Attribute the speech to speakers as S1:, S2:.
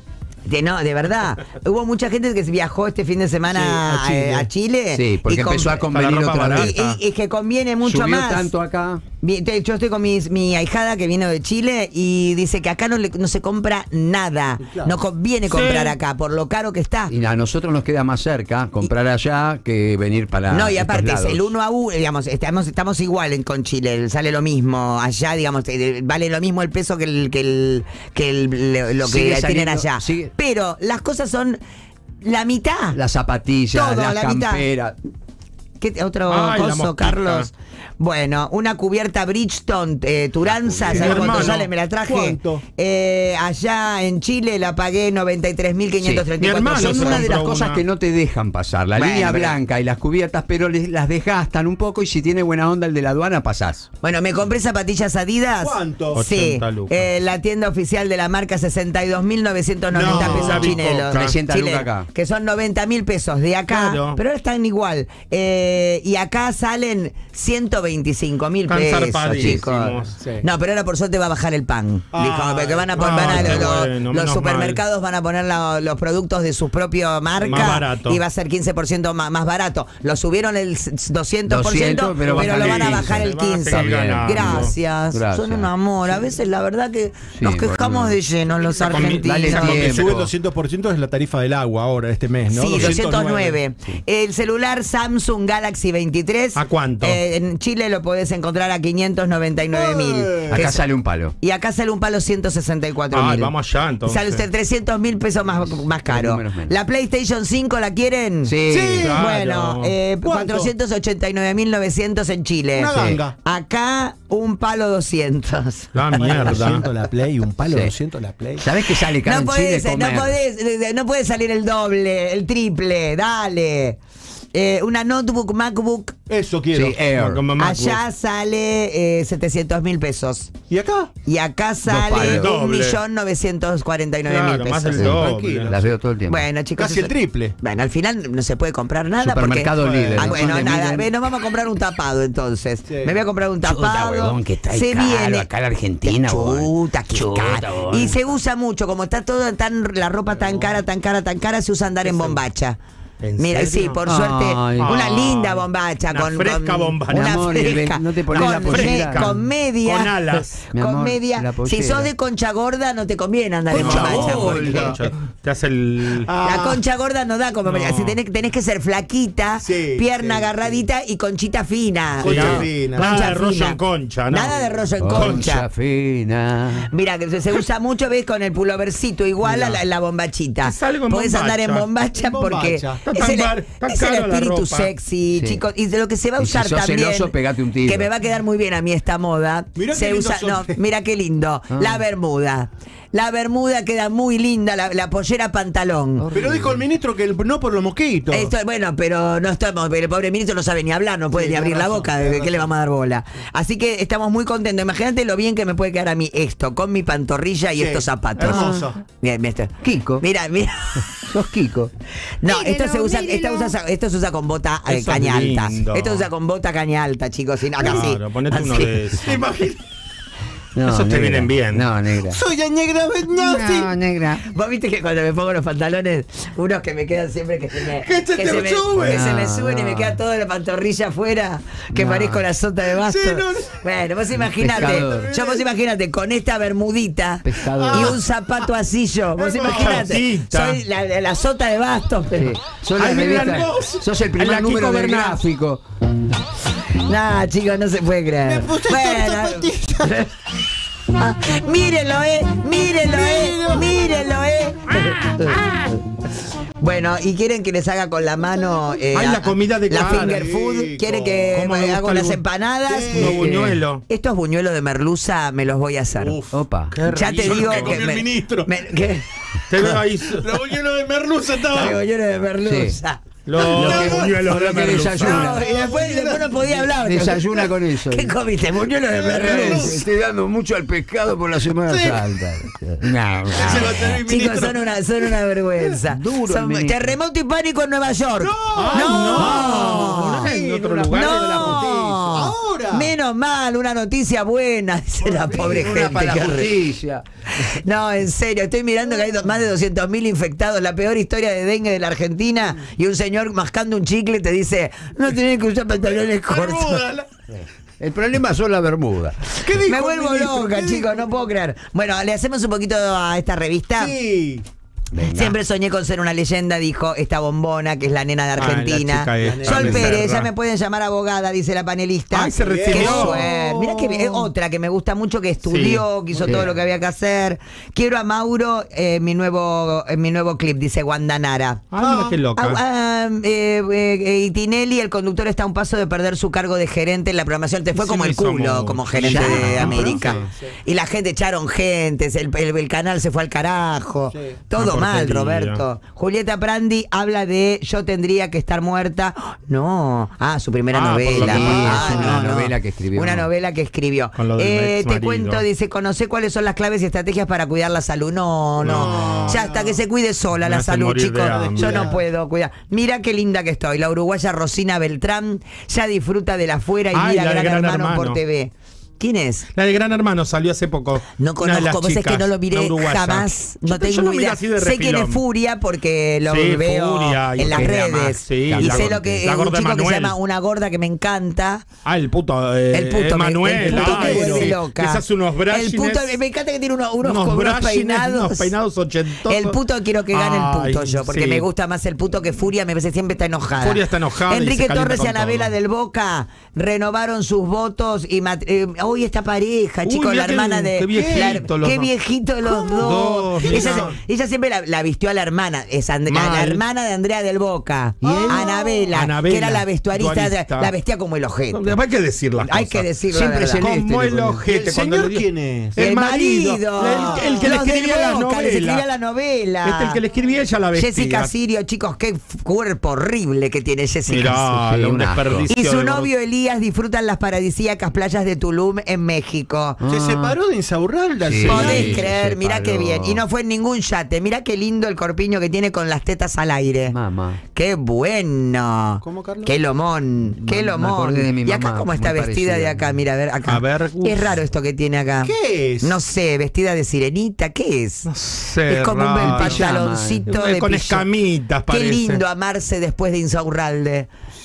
S1: De, no, de verdad. Hubo mucha gente que viajó este fin de semana
S2: Sí, a Chile.
S1: eh, a Chile.
S3: Sí, porque empezó a convenir otra vez.
S1: y, y- y que conviene mucho
S3: Subió
S1: más.
S3: tanto acá.
S1: Yo estoy con mis- mi ahijada que vino de Chile y dice que acá no, le- no se compra nada.
S2: Claro.
S1: No conviene
S4: Sí.
S1: comprar acá por lo caro que está.
S3: Y a nosotros nos queda más cerca comprar allá que venir para.
S1: No, y aparte es el uno a uno, digamos, estamos, estamos igual en- con Chile, sale lo mismo. Allá, digamos, vale lo mismo el peso que, el, que, el, que el- lo que
S3: Sigue
S1: tienen
S3: saliendo-
S1: allá.
S3: sigue-
S1: Pero las cosas son la mitad.
S3: Las zapatillas,
S1: Todo,
S3: las
S1: la mitad.
S3: Camperas.
S1: ¿Qué otro
S4: Ay,
S1: coso. Carlos? Bueno, una cubierta Bridgestone eh, Turanza, ¿sabes cuánto sale? Me la traje.
S2: ¿Cuánto?
S1: Eh, allá en Chile la pagué 93.534
S4: Mi hermano
S1: pesos.
S3: Son una de las cosas
S4: una.
S3: que no te dejan pasar. La
S1: Bueno,
S3: línea
S1: pero-
S3: blanca y las cubiertas, pero les- las desgastan un poco y si tiene buena onda el de la aduana, pasás.
S1: Bueno, me compré zapatillas Adidas.
S2: ¿Cuánto?
S1: Sí,
S4: 80 lucas.
S1: eh, la tienda oficial de la marca 62.990
S4: No,
S1: pesos chinelos.
S3: 300
S1: Chile,
S3: lucas acá.
S1: Que son 90 mil pesos de acá,
S4: Claro.
S1: pero ahora están igual. Eh, Eh, y acá salen 125 mil pesos, chicos.
S3: Sí.
S1: No, pero ahora por suerte va a bajar el pan.
S2: Ah,
S1: Dijo, porque van a
S4: ah,
S1: poner, van a-
S4: qué
S1: los,
S4: bueno,
S1: los
S4: menos
S1: supermercados van a poner la- los productos de su propia marca
S4: Más barato.
S1: y va a ser 15% más, más barato. Lo subieron el 200%,
S3: 200,
S1: pero, lo van a
S3: 15.
S1: bajar el
S4: Van a
S1: 15.
S4: seguir ganando.
S1: Gracias.
S3: Gracias.
S1: Son un amor. A veces la verdad que
S3: Sí,
S1: nos quejamos
S3: bueno.
S1: de lleno los argentinos.
S2: Lo que sube el 200% es la tarifa del agua ahora, este mes, ¿no?
S1: Sí, 209. El celular Samsung Galaxy 23.
S4: ¿A cuánto?
S1: eh, en Chile lo podés encontrar a 599 mil.
S3: Acá sale un palo.
S1: Y acá sale un palo 164
S4: Ay,
S1: mil.
S4: vamos allá, entonces.
S1: Sale usted 300 mil pesos más, más caro. ¿La PlayStation 5 la quieren?
S3: Sí.
S2: Sí.
S4: Claro.
S1: Bueno, eh,
S2: ¿Cuánto?
S1: 489.900 en Chile.
S2: Una ganga.
S1: Acá un palo 200.
S4: La
S2: 200
S4: mierda.
S2: la Play, un palo
S3: Sí.
S2: 200 la Play.
S3: ¿Sabés que sale caro
S1: No
S3: en Chile
S1: podés, no
S3: comer?
S1: podés, no puede salir el doble, el triple, dale. Eh, una notebook MacBook
S2: Eso quiero.
S3: Sí, Air.
S1: Allá sale eh, 700 mil pesos.
S2: ¿Y acá?
S1: Y acá sale
S3: palos.
S1: un
S4: Doble.
S1: millón 949 mil
S4: Claro,
S1: pesos.
S4: más
S3: Sí,
S4: doble.
S2: tranquilo.
S3: Las veo todo el tiempo.
S1: Bueno, chicos.
S2: Casi el
S1: eso-
S2: triple.
S1: Bueno, al final no se puede comprar nada.
S3: Supermercado
S1: porque,
S3: líder,
S1: Ah,
S3: ¿no?
S1: bueno, nada. Ve, Nos vamos a comprar un tapado entonces.
S2: Sí.
S1: Me voy a comprar un
S3: Chuta,
S1: tapado.
S3: huevón, que está ahí
S1: se
S3: caro
S1: viene.
S3: acá en la Argentina.
S1: Chuta, que
S3: Chuta,
S1: caro. Y se usa mucho, como está todo tan, la ropa tan cara, tan cara, tan cara, se usa andar en bombacha.
S4: ¿En
S1: Mira,
S4: serio?
S1: sí, por suerte,
S3: Ay.
S1: una linda bombacha
S4: Una
S1: con
S4: fresca
S1: con-
S4: bombacha.
S1: Una
S3: amor,
S1: fresca.
S3: ven, no te pones
S1: con,
S3: la pollera.
S1: con media.
S4: Con alas.
S3: Mi
S1: con
S3: amor,
S1: media. Si sos de concha gorda, no te conviene andar en bombacha.
S2: gorda.
S1: porque-
S4: Te hace el.
S2: Ah.
S1: la concha gorda no da como
S4: No.
S1: Si tenés, tenés que ser flaquita,
S2: Sí,
S1: pierna
S2: sí,
S1: agarradita y conchita fina.
S2: Concha
S4: no.
S2: fina.
S4: Nada
S1: Concha
S4: de rollo
S1: fina.
S4: en concha, ¿no?
S1: Nada de rollo en
S3: Concha
S1: concha.
S3: fina.
S1: Mira, que se, usa mucho, ves, con el pulovercito igual a la, la bombachita. Podés andar en
S4: bombacha.
S1: bombacha porque
S2: bombacha.
S4: Está
S1: es
S4: tan bar- tan
S1: es el espíritu
S4: ropa.
S1: sexy,
S3: Sí.
S1: chicos. Y de lo que se va a
S3: Y si
S1: usar
S3: sos
S1: también.
S3: celoso, pegate un tiro.
S1: Que me va a quedar muy bien a mí esta moda.
S2: Mirá qué
S1: se
S2: lindo
S1: usa,
S2: sos.
S1: no, mira qué lindo.
S3: Ah.
S1: La bermuda. La bermuda queda muy linda, la, la pollera pantalón.
S2: Pero dijo el ministro que el- no por los mosquitos.
S1: Esto, bueno, pero no estamos, pero el pobre ministro no sabe ni hablar, no puede
S2: Sí,
S1: ni abrir la boca, ¿de qué le vamos a dar bola? Así que estamos muy contentos. Imagínate lo bien que me puede quedar a mí esto, con mi pantorrilla y
S2: Sí,
S1: estos zapatos.
S2: hermoso.
S1: Bien, bien.
S3: Kiko.
S1: Mira, mira.
S3: Sos Kiko.
S1: No, esto se usa, esto, usa, esto se usa con bota eh, caña alta.
S4: lindo.
S1: Esto se usa con bota caña alta, chicos. Y acá sí.
S4: Claro, ponete uno
S1: Así.
S4: de esos.
S3: No,
S4: Esos te vienen bien.
S3: No, negra.
S2: Soy la negra nazi.
S3: No, negra.
S1: Vos viste que cuando me pongo los pantalones, unos que me quedan siempre que se me,
S2: Que se te
S1: se me,
S2: suben.
S1: que se me
S3: No,
S1: suben y me queda toda la pantorrilla afuera, que
S3: No.
S1: parezco la sota de basto.
S2: Sí, no, no.
S1: Bueno, vos imaginate,
S3: Pescador.
S1: yo vos imaginate con esta bermudita
S3: Pescador.
S1: y un zapato así yo. Vos
S4: Chaucita.
S1: soy la, la- la sota de bastos, pero.
S3: Sí. Sos la revista- el primer número del
S4: Bernal.
S3: gráfico.
S1: Nah, chicos, no se puede creer.
S2: Me puse zapatilla.
S1: Ah, mírenlo, eh, mírenlo, eh, mírenlo, eh. Bueno, y quieren que les haga con la mano eh,
S4: Ay, la comida de
S1: la
S4: cara.
S1: finger food,
S2: Rico.
S1: quieren que
S4: ¿Cómo me
S1: hago
S4: el
S1: las empanadas.
S2: Sí.
S4: Unos buñuelos.
S1: Estos buñuelos de merluza me los voy a hacer.
S2: Uf.
S3: Opa.
S4: Qué
S1: ya te digo
S2: que
S1: que
S2: comió el
S1: me-
S2: ministro.
S1: me- que-
S4: Te veo ahí.
S2: Los buñuelos de merluza estaban.
S1: buñuelos de merluza.
S4: Los de
S3: Lo que
S4: merluza.
S3: desayuna.
S1: No, y después, después no podía hablar.
S3: Desayuna con eso.
S1: ¿Qué comiste? Buñuelos de merluza.
S3: Estoy dando mucho al pescado por la Semana
S2: Sí.
S3: Santa. No, no.
S1: Chicos, son una, son una vergüenza.
S3: Duro
S1: Son- terremoto y pánico en Nueva York.
S2: ¡No!
S1: ¡No!
S4: No, en otro
S3: una
S4: lugar.
S3: parte de la
S1: No.
S2: justicia. Ahora.
S1: Menos mal, una noticia buena, dice la pobre
S3: Una
S1: gente.
S3: para la justicia.
S1: No, en serio, estoy mirando que hay más de 200.000 infectados, la peor historia de dengue de la Argentina, y un señor mascando un chicle te dice, no tenés que usar pantalones cortos.
S3: El problema son las bermudas.
S2: ¿Qué dijo
S1: Me
S2: el
S1: vuelvo
S2: ministro?
S1: loca,
S2: ¿Qué
S1: chicos, no puedo creer. Bueno, le hacemos un poquito a esta revista.
S2: Sí.
S3: Venga.
S1: Siempre soñé con ser una leyenda, dijo esta bombona, que es la nena de
S4: Ay, la
S1: Argentina.
S4: esta,
S1: Sol. Pérez, ya me pueden llamar abogada, dice la panelista.
S4: Ay, se
S1: Qué
S4: recibió.
S1: suerte. Mirá que es otra que me gusta mucho, que estudió, que hizo
S3: Sí.
S1: todo lo que había que hacer. Quiero a Mauro en mi nuevo, mi nuevo clip, dice Wanda Nara.
S4: Ay, mira qué loca.
S1: Ah, ah, eh, eh, y Tinelli, el conductor, está a un paso de perder su cargo de gerente en la programación. Te fue
S4: Sí,
S1: como el culo, como gerente
S3: Ya,
S1: de
S3: no,
S1: América.
S4: sí,
S1: Y la gente echaron gente, el, el- el canal se fue al carajo.
S2: Sí.
S1: Todo mal. Roberto. Julieta Prandi habla de Yo tendría que estar muerta. No. Ah, su primera
S4: Ah, por lo
S1: novela.
S4: que
S1: Ah,
S3: es una
S1: no, no.
S3: novela que escribió.
S1: Una novela que escribió. Eh, te cuento, dice, conoce cuáles son las claves y estrategias para cuidar la salud. No, no.
S2: No,
S1: ya hasta que se cuide sola
S4: Me
S1: la salud, chicos. Yo no puedo cuidar. Mira qué linda que estoy. La uruguaya Rosina Beltrán ya disfruta de la afuera y
S4: Ay,
S1: mira
S4: la
S1: Gran Hermano,
S4: Hermano.
S1: por TV. ¿Quién es?
S4: La de Gran Hermano salió hace poco.
S1: No conozco, vos es que no lo miré jamás. No
S4: Yo-
S1: tengo
S4: yo
S1: idea. Sé quién es. Furia porque lo
S4: Sí,
S1: veo
S4: Furia
S1: en las redes.
S4: Sí,
S1: y
S4: la
S1: sé
S4: gorda-
S1: lo que es un chico que se llama Una Gorda que me encanta.
S4: Ah, el puto. eh,
S1: El puto,
S4: Emanuel.
S1: el puto que vuelve
S4: sí.
S1: loca.
S4: Que se hace unos brashines.
S1: El puto, me encanta que tiene unos, unos,
S4: unos
S1: unos
S4: brashines,
S1: peinados.
S4: unos peinados ochentosos.
S1: El puto quiero que gane el puto yo, porque me gusta más el puto que Furia, me parece siempre está enojada.
S4: Furia está enojada
S1: Enrique Torres y Anabela del Boca renovaron sus votos y hoy esta pareja,
S4: Uy,
S1: chicos, la
S4: qué-
S1: hermana de
S4: qué viejito
S1: la-
S4: los
S1: qué
S4: dos.
S1: viejito los dos.
S4: Dos,
S1: ella, se- siempre la, la vistió a la hermana, es And- la, la hermana de Andrea del Boca,
S3: ¿Y él?
S1: Anabela,
S4: Anabela,
S1: que era la vestuarista, de- la vestía como el ojete.
S4: No, Hay que decir las
S1: Hay
S4: cosas.
S1: que decirlo.
S3: Siempre
S1: la
S3: es
S1: verdad.
S3: el-
S4: Como
S3: Este,
S4: el ojete.
S2: ¿El
S4: cuando
S2: señor quién es?
S4: El, marido. El, el que le escribía las
S1: Boca,
S4: novelas.
S1: les escribía la novela.
S4: Este, el que le escribía ella la vestía.
S1: Jessica Sirio, chicos, qué cuerpo horrible que tiene Jessica
S4: Mirá, desperdicio.
S1: Y su novio Elías disfrutan las paradisíacas playas de Tulum en México.
S2: ¿Se
S3: Ah.
S2: separó de Insaurralda
S3: Sí.
S1: Podés
S3: se
S1: creer, mirá qué bien. Y no fue en ningún yate. Mirá qué lindo el corpiño que tiene con las tetas al aire.
S3: Mamá.
S1: Qué bueno.
S2: ¿Cómo, Carlos?
S1: Qué lomón, qué lomón.
S3: acordé de mi
S1: y acá
S3: mamá,
S1: cómo está vestida de acá, mira, a ver acá.
S4: A ver, uf.
S1: es raro esto que tiene acá.
S2: ¿Qué es?
S1: No sé, vestida de sirenita, ¿qué es?
S4: No sé,
S1: es como un pantaloncito de
S4: Con
S1: pillo.
S4: escamitas,
S1: Qué
S4: parece.
S1: lindo amarse después de Insaurralde.